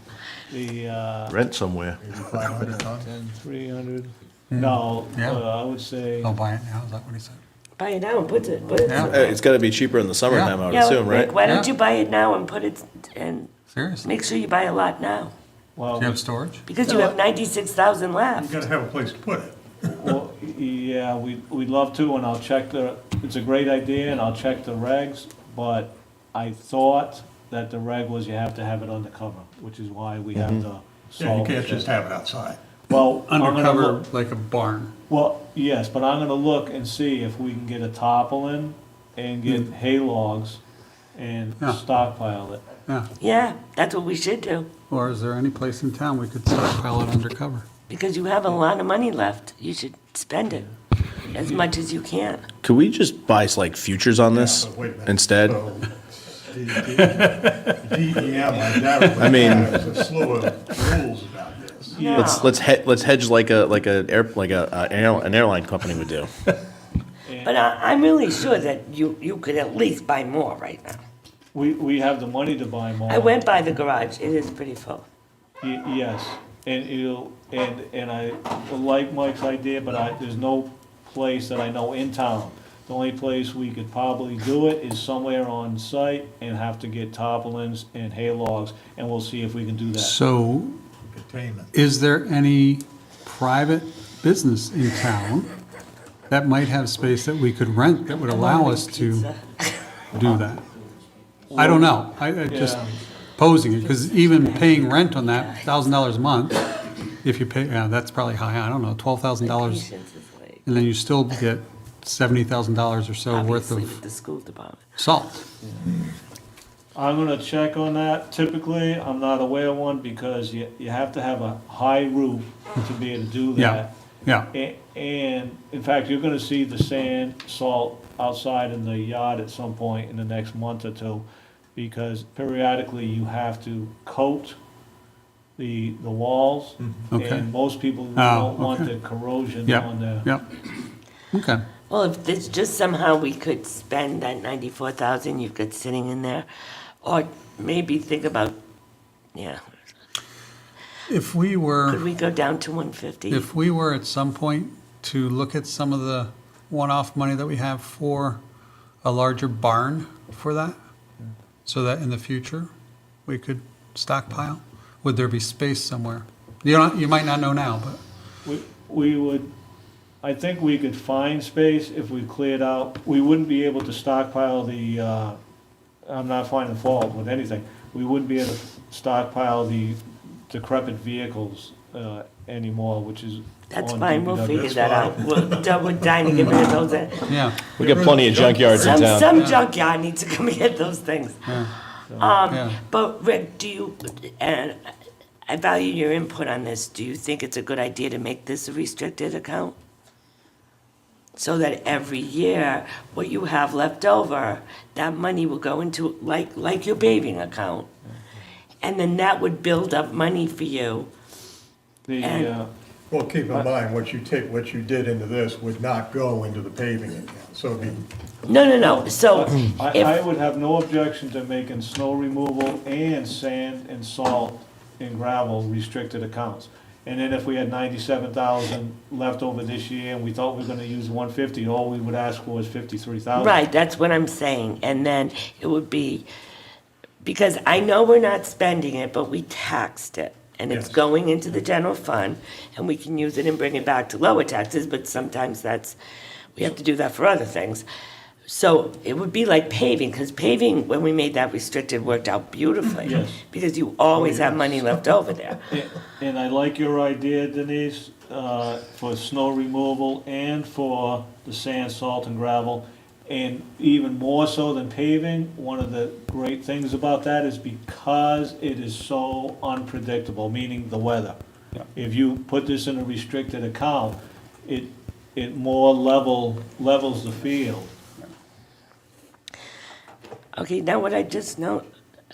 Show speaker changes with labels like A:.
A: The, uh,
B: rent somewhere.
C: Five hundred on,
A: three hundred, no,
C: Mm. Yeah. Oh.
A: uh, I would say,
C: they'll buy it now, is that what he said?
D: Buy it now and put it, put it.
C: Yeah.
E: Uh, It's gotta be cheaper in the summertime, I would assume,
D: like,
E: right?
D: Why don't
C: Yeah.
D: you buy it now and put it, and
C: Seriously?
D: make sure you buy a lot now?
A: well,
C: Do you have storage?
D: Because you have ninety-six thousand
F: You
D: left.
F: gotta have a place to put it.
A: well, yeah, we, we'd love to, and I'll check the, it's a great idea, and I'll check the regs, but I thought that the reg was you have to have it undercover, which is why we
C: Mm-hmm.
A: have to
F: Yeah, you
A: solve.
F: can't
A: this.
F: just have it outside.
A: Well, I'm gonna
C: Undercover,
A: look-
C: like a barn.
A: Well, yes, but I'm gonna look and see if we can get a tarpaulin and get hay logs and
C: Mm. Yeah.
A: stockpile it.
C: Yeah.
D: Yeah, that's what we should do,
C: Or is there any place in town we could stockpile it undercover?
D: because you have a lot of money left. You should spend it as much as you can.
E: Could we just buy like futures on this
F: But wait a minute.
E: instead?
F: So, the- the- DEM identified
E: mean-
F: there's a slew of rules about this.
E: Let's, let's he, let's hedge like a, like a air, like a, uh, air- an airline company would do.
D: But I, I'm really sure that you, you could at least buy more right now.
A: We, we have the money to buy more.
D: I went by the garage, it is pretty full.
A: Y- Yes, and it'll, and, and I like Mike's idea, but I, there's no place that I know in town. The only place we could probably do it is somewhere on site and have to get tarpaulins and hay logs, and we'll see if we can do that.
C: So
F: Containment.
C: is there any private business in town that might have space that we could rent that would allow us to do that? I don't know. I, I just
A: Yeah.
C: posing it, because even paying rent on that thousand dollars a month, if you pay, yeah, that's probably high, I don't know, twelve thousand dollars.
D: Patience is like,
C: And then you still get seventy thousand dollars or so worth
D: obviously
C: of
D: with the school department.
C: salt.
A: I'm gonna check on that. Typically, I'm not aware of one because you, you have to have a high roof to be able to do
C: Yeah,
A: that.
C: yeah.
A: A- And, in fact, you're gonna see the sand, salt outside in the yard at some point in the next month or two, because periodically you have to coat the, the walls.
C: Okay.
A: And most people
C: Mm-hmm. Oh,
A: don't want
C: okay.
A: the corrosion on
C: Yeah,
A: there.
C: yeah. Okay,
D: Well, if there's just somehow we could spend that ninety-four thousand you've got sitting in there, or maybe think about, yeah,
C: if we were.
D: could we go down to one fifty?
C: If we were at some point to look at some of the one-off money that we have for a larger barn for that, so that in the future, we could stockpile, would there be space somewhere? You don't, you might not know now, but,
A: We, we would, I think we could find space if we cleared out, we wouldn't be able to stockpile the, uh, I'm not finding fault with anything. We wouldn't be able to stockpile the decrepit vehicles, uh, anymore, which is.
D: That's
A: on
D: fine, we'll
A: DPW.
D: figure that out. We'll, we're dying to get rid of those. uh,
C: yeah,
E: We got plenty of junkyards in
D: Some,
E: town.
D: some junkyard needs to come get those things. Um,
C: yeah.
D: but Rick, do you, and I value your input on this, do you think it's a good idea to make this a restricted account? So that every year, what you have left over, that money will go into, like, like your paving account. And then that would build up money for you.
A: The,
D: And-
A: uh,
F: Well, keep in mind, what you take, what you did into this would not go into the paving account, so it'd be
D: No, no, no, so
A: I, I
D: if,
A: would have no objection to making snow removal and sand and salt and gravel restricted accounts. And then if we had ninety-seven thousand left over this year and we thought we were gonna use one fifty, all we would ask for is fifty-three thousand.
D: right, that's what I'm saying, and then it would be, because I know we're not spending it, but we taxed it. And it's
F: Yes.
D: going into the general fund, and we can use it and bring it back to lower taxes, but sometimes that's, we have to do that for other things. So it would be like paving, because paving, when we made that restricted, worked out beautifully.
A: Yes.
D: Because you always have money left over there.
A: And- And I like your idea, Denise, uh, for snow removal and for the sand, salt, and gravel. And even more so than paving, one of the great things about that is because it is so unpredictable, meaning the weather. If you put this in a restricted account, it, it more level, levels the field.
D: Okay, now what I just know,